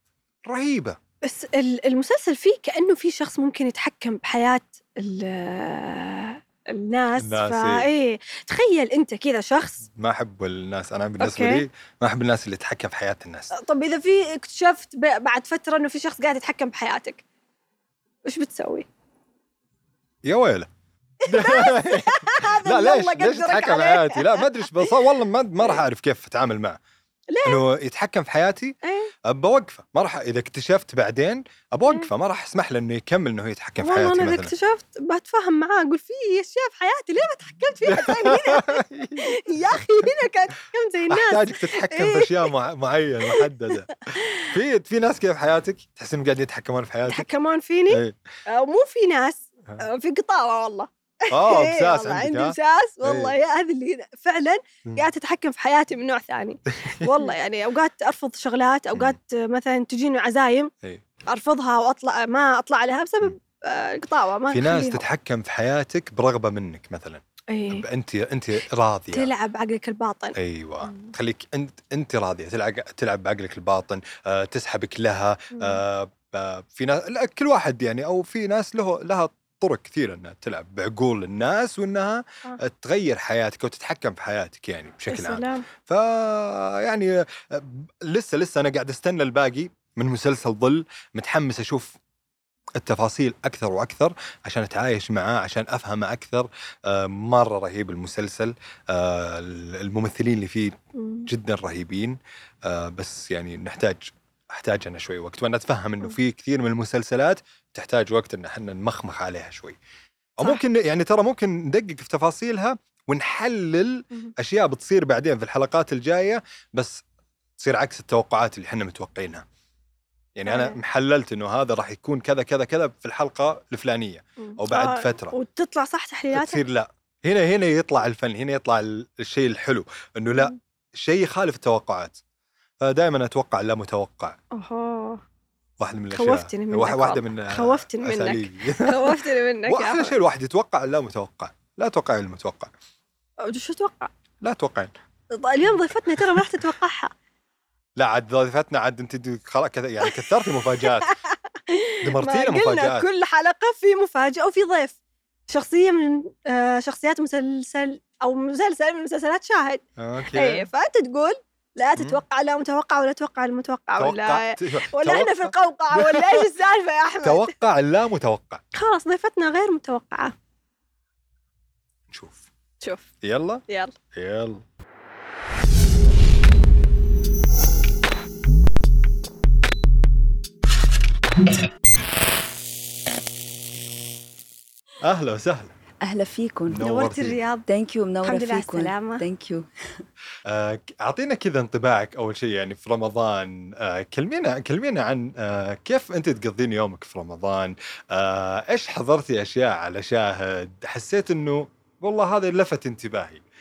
رهيبه بس ال- المسلسل فيه كأنه في شخص ممكن يتحكم بحياة ال- الناس الناس، فا إيه تخيل أنت كذا شخص ما احب الناس انا بالنسبه أوكي. لي ما احب الناس اللي تتحكم في حياه الناس طب إذا في اكتشفت ب- بعد فترة إنه في شخص قاعد يتحكم بحياتك وش بتسوي؟ يا ويله لا اللي ليش الله ليش قدرك تتحكم في عليه. حياتي لا ما ادري ايش بص- والله ما ما راح اعرف كيف اتعامل معه ليه؟ انه يتحكم في حياتي إيه بوقفه ما راح اذا اكتشفت بعدين بوقفه ما راح اسمح له انه يكمل انه يتحكم في والله حياتي أنا إذا مثلا اكتشفت بتفاهم معاه أقول في أشياء في حياتي ليه ما تحكمت فيها زي هنا يا أخي هنا كانت تحكمت زي الناس إيه. احتاجك تتحكم في اشياء مع- معينه محدده في في ناس كذا في حياتك تحس انهم قاعدين يتحكمون في حياتك يتحكمون فيني إيه. آه، ومو في ناس ها. آه، في قطاوة والله اه إيه بساس والله، عندك عندي ها؟ مساس والله إيه. يا هذا اللي فعلا مم. قاعد تتحكم في حياتي من نوع ثاني والله يعني اوقات ارفض شغلات اوقات مثلا تجيني عزايم إيه. ارفضها واطلع ما اطلع لها بسبب آه، قطاوه ما في ناس أخليها. تتحكم في حياتك برغبه منك مثلا إيه. انت انت راضيه تلعب عقلك الباطن ايوه مم. تخليك انت انت راضيه تلعب تلعب بعقلك الباطن آه، تسحبك لها آه، آه، في ناس لا، كل واحد يعني او في ناس له لها طرق كثيره انها تلعب بعقول الناس وانها آه. تغير حياتك وتتحكم في حياتك يعني بشكل عام سلام ف يعني لسه لسه انا قاعد استنى الباقي من مسلسل ظل متحمس اشوف التفاصيل اكثر واكثر عشان اتعايش معاه عشان افهمه اكثر آه، مره رهيب المسلسل آه، الممثلين اللي فيه جدا رهيبين آه، بس يعني نحتاج احتاج انا شوي وقت وانا اتفهم انه مم. في كثير من المسلسلات تحتاج وقت ان احنا نمخمخ عليها شوي او صح. ممكن يعني ترى ممكن ندقق في تفاصيلها ونحلل مم. اشياء بتصير بعدين في الحلقات الجايه بس تصير عكس التوقعات اللي احنا متوقعينها يعني انا أيه. محللت انه هذا راح يكون كذا كذا كذا في الحلقه الفلانيه مم. او بعد آه، فتره وتطلع صح تحليلاتك تصير لا هنا هنا يطلع الفن هنا يطلع ال- الشيء الحلو انه لا مم. شيء يخالف التوقعات فدائما اتوقع لا متوقع اوهو واحد من الاشياء خوفتني منك واحد- واحده والله. من خوفتني منك. أساليبي. خوفتني منك يا واحلى أحمد. شيء الواحد يتوقع لا متوقع لا توقع المتوقع أو شو اتوقع؟ لا توقعين اليوم ضيفتنا ترى ما راح تتوقعها لا عاد ضيفتنا عاد انت دي- خلاص كذا يعني كثرتي مفاجات ما دمرتينا قلنا مفاجات كل حلقة في مفاجأة وفي ضيف شخصية من آه، شخصيات مسلسل أو مسلسل من مسلسلات شاهد اوكي إيه فأنت تقول لا مم. تتوقع لا متوقع ولا توقع المتوقع توقع ولا ولا احنا في القوقعة ولا ايش السالفة يا أحمد توقع اللا متوقع خلاص ضيفتنا غير متوقعة نشوف شوف يلا يلا يلا اهلا وسهلا اهلا فيكم نورتي. نورت الرياض ثانك يو منوره الحمد لله على فيكم السلامة. ثانك يو آه، اعطينا كذا انطباعك اول شيء يعني في رمضان آه، كلمينا كلمينا عن آه، كيف انت تقضين يومك في رمضان آه، ايش حضرتي اشياء على شاهد حسيت انه والله هذا لفت انتباهي